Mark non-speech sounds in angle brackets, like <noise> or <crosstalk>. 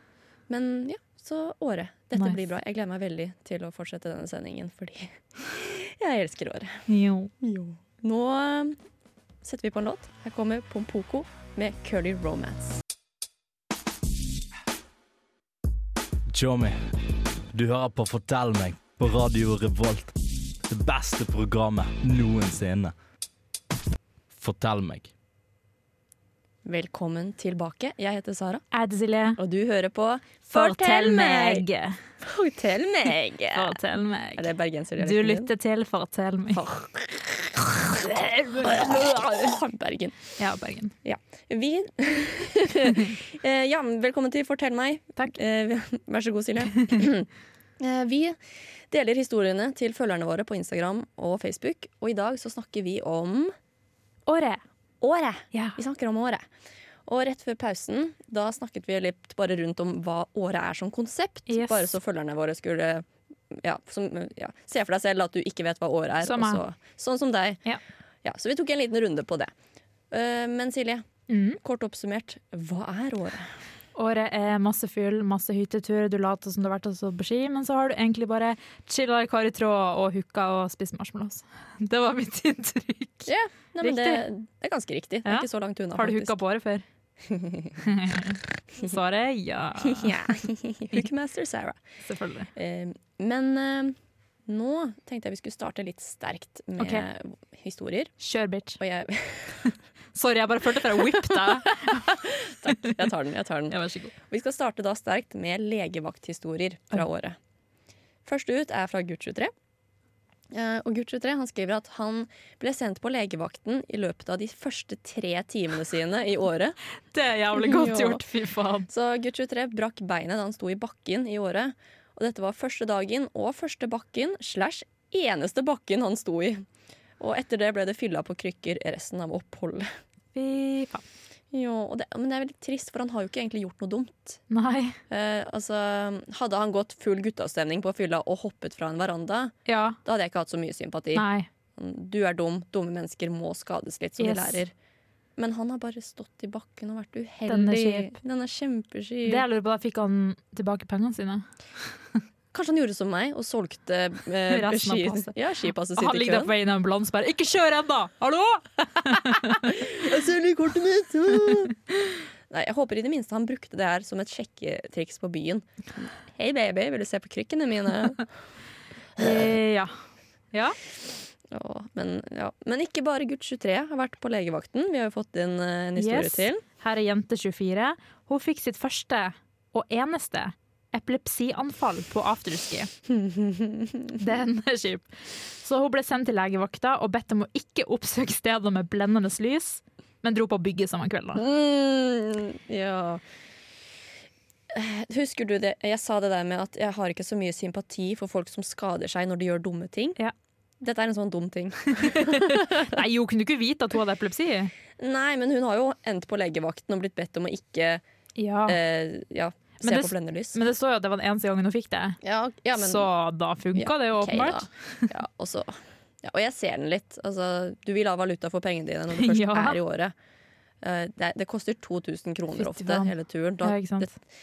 Men ja, så Året. Dette Nice. blir bra. Jeg gleder meg veldig til å fortsette denne sendingen, fordi <laughs> jeg elsker Året. Jo. Nå eh, setter vi på en låt. Her kommer Pompoko med 'Curly Romance'. Tjommi, du hører på Fortell meg på Radio Revolt. Det beste programmet noensinne. Fortell meg. Velkommen tilbake. Jeg heter Sara, Jeg heter Silje. og du hører på Fortell meg! Er Fortell meg. det bergenser? Du lytter til Fortell meg. Bergen. Ja, Bergen. Vi <laughs> Eh, Ja, men velkommen til Fortell meg. Takk. Eh, Vær så god, Silje. Eh, Vi deler historiene til følgerne våre på Instagram og Facebook, og i dag så snakker vi om Året. året. Ja. Vi snakker om året. Og rett før pausen da snakket vi litt bare rundt om hva året er som konsept. Yes. Bare så følgerne våre skulle ja, som, ja, Se for deg selv at du ikke vet hva året er. Som og så, sånn som deg. Ja. Ja, så vi tok en liten runde på det. Eh, Men Silje, Mm. kort oppsummert, hva er året? Året er masse fyll, masse hytteturer, du later som du har vært og stått på ski, men så har du egentlig bare chilla i karitråd og hooka og spist marshmallows. <laughs> Det var mitt inntrykk. Ja, nei, men det, Riktig. det er ganske riktig. Det er Ja. ikke så langt unna. Har du hooka på året før? Svaret er ja. <laughs> Ja. Hookmaster Sarah. Selvfølgelig. Eh, Men eh, nå tenkte jeg vi skulle starte litt sterkt med historier. Kjør, bitch. Og jeg, <laughs> Sorry, jeg bare følte for å whippe deg. jeg tar den. jeg tar den. Ja, vær så god. Vi skal starte da sterkt med legevakthistorier fra året. Første ut er fra Gucci-3. Og Gucci-3 han skriver at han ble sendt på legevakten i løpet av de første tre timene sine i året. Det er jævlig godt Ja. gjort, fy faen. Så Gucci-3 brakk beinet da han sto i bakken i året. Og dette var første dagen og første bakken slash eneste bakken han sto i. Og etter det ble det fylla på krykker resten av oppholdet. Fy faen. Jo, og det, men det er veldig trist, for han har jo ikke egentlig gjort noe dumt. Nei. Eh, altså, hadde han gått full guttastemning på fylla og hoppet fra en veranda, Ja. da hadde jeg ikke hatt så mye sympati. Nei. Du er dum, dumme mennesker må skades litt, som de Yes. lærer. Men han har bare stått i bakken og vært uheldig. Den er kjip. Den er kjempeskip. Det jeg lurer på, da fikk han tilbake pengene sine? Kanskje han gjorde som meg og solgte eh, <laughs> Resten av ski, passet. ja, skipasset Han sitt i ligger der på køen. vei inn i ambulansen bare 'Ikke kjør ennå! Hallo!' Jeg selger kortet mitt! <laughs> Ah! Nei, Jeg håper i det minste han brukte det her som et sjekketriks på byen. Hei, baby, vil du se på krykkene mine? Eh, Ja. ja. Åh, men, ja. men ikke bare gutt 23 har vært på legevakten. Vi har jo fått inn eh, en historie Yes. til. Her er jente 24. Hun fikk sitt første og eneste epilepsianfall på afterski. <laughs> Den er kjip. Så hun ble sendt til legevakta og bedt om å ikke oppsøke steder med blendende lys, men dro på bygget samme kveld. da. Mm, ja. Eh, Husker du det? Jeg sa det der med at jeg har ikke så mye sympati for folk som skader seg når de gjør dumme ting. Ja. Dette er en sånn dum ting. Nei, hun kunne ikke vite at hun hadde epilepsi. Nei, men hun har jo endt på legevakten og blitt bedt om å ikke Ja. eh, ja, se Ah. Men det- på blendelys. Men det så jo at det var den eneste gangen hun fikk det. ja, ja, men, Så da funka det jo ok, åpenbart. da. <laughs> Ja, og, så, ja, og jeg ser den litt. Altså, du vil ha valuta for pengene dine <laughs> når du først Ja. er i året. Eh, det, er- det koster 2000 kroner ofte, Fytti faen. hele turen. Da, Ja, ikke sant? det,